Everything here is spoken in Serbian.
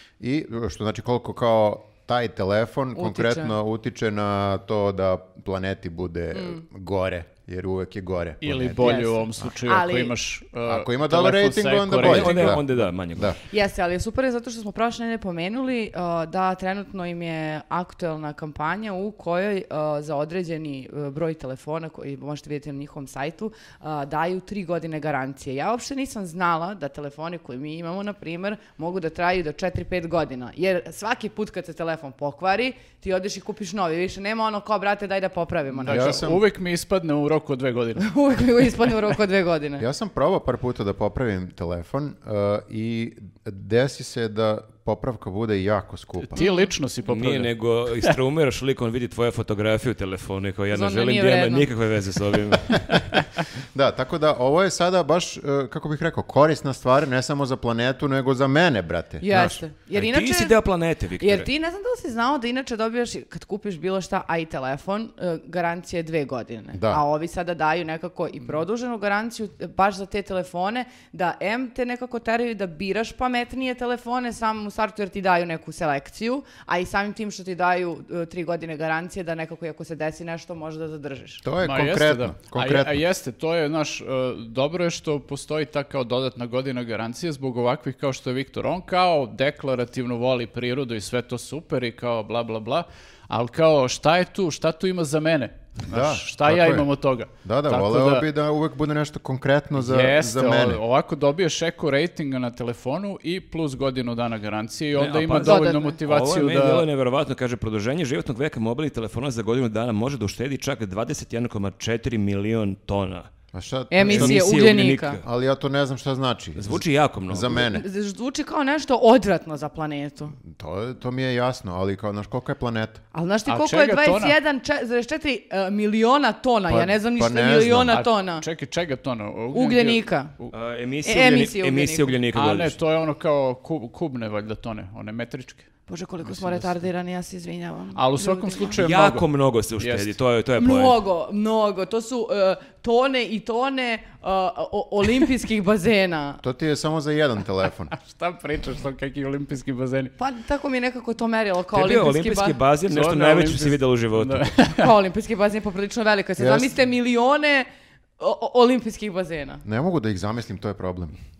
I eh, što znači koliko kao taj telefon Utiče. konkretno utiče na to da planeti bude eh, gore jer uvek je gore. po Mm. Ili nedelji. bolje Jeste. u ovom slučaju Ali- ako imaš uh, Ako ima dobar telefon rating, sa onda eko bolje. ratingom. Onda, onda da, manje Da. Jeste, ali super je zato što smo prošle nedelje pomenuli uh, da trenutno im je aktuelna kampanja u kojoj uh, za određeni uh, broj telefona koji možete vidjeti na njihovom sajtu uh, daju tri godine garancije. Ja uopšte nisam znala da telefoni koje mi imamo, na primjer, mogu da traju do 4-5 godina. Jer svaki put kad se telefon pokvari, ti odeš i kupiš novi. Više nema ono kao, brate, daj da popravimo. Dakle, nešto. Ja sam- uvek mi ispadne u roku od dve godine. Uvijek mi ispadne u roku od dve godine. Ja sam probao par puta da popravim telefon uh, i desi se da popravka bude jako skupa. Ti lično si Nije popravljen. nego istraumiraš lik, on vidi tvoje fotografije u telefonu i kao ja ne Zona želim nije da ima vredna. nikakve veze s ovim. Da, tako da ovo je sada baš, uh, kako bih rekao, korisna stvar ne samo za planetu, nego za mene, brate. Znaš, Jeste. Jer Ali inače... Ti si deo planete, Viktore. Jer ti ne znam da li si znao da inače dobijaš i- kad kupiš bilo šta, a i telefon, e, garancija je dve godine. Da. A ovi sada daju nekako i produženu garanciju e, baš za te telefone, da M te nekako teraju da biraš pametnije telefone samom u startu jer ti daju neku selekciju, a i samim tim što ti daju e, tri godine garancije da nekako i ako se desi nešto može da zadržiš. To Pa je Ma, jeste, konkretno. da. A je- konkretno. A, jeste, to je, znaš, e, dobro je što postoji ta kao dodatna godina garancije zbog ovakvih kao što je Viktor. On kao deklarativno voli prirodu i sve to super i kao bla bla bla, ali kao šta je tu, šta tu ima za mene? Znaš, Da, šta tako ja je. imam od toga? Da, da, Tako voleo bi da uvek bude nešto konkretno za, Jeste, za mene. o- ovako dobiješ eko ratinga na telefonu i plus godinu dana garancije i onda a ima pa- dovoljno Dodatno. Ovo je motivaciju meni delo da... neverovatno, kaže, produženje životnog veka mobilnih telefona za godinu dana može da uštedi čak 21,4 milion tona. A šta, Emisije šta- Emisije ugljenika. ugljenika. ali ja to ne znam šta znači. Zvuči jako mnogo. Za mene. Z- Zvuči kao nešto odvratno za planetu. To, je- to mi je jasno, ali kao, znaš, koliko je planeta? Ali znaš ti A koliko je čega tona? 21,4 e, miliona tona, Pa- ja ne znam pa ništa ne znam. miliona A tona. Čekaj, čega tona? Ugljen- Ugljenika. A, emisije, E, ugljeni- emisije ugljenika. emisije ugljenika A ne, godišnje. to je ono kao kub, kubne valjda tone, one metričke. Bože, koliko smo retardirani, ja se izvinjavam. Ali u svakom Ljudima. slučaju je Jako mnogo. mnogo se uštedi, Jeste. to je, to je poen. Mnogo, mnogo. To su e, tone i tone e, o- olimpijskih bazena. To ti je samo za jedan telefon. Šta pričaš sa kakvi olimpijski bazeni? Pa tako mi je nekako to merilo kao Tebi je olimpijski, olimpijski ba- bazen nešto Zona najveće olimpijs- si vidjela u životu. Da. kao olimpijski bazen je poprilično velika. Se Jeste. zamislite milione o- o- olimpijskih bazena. Ne mogu da ih zamislim, to je problem.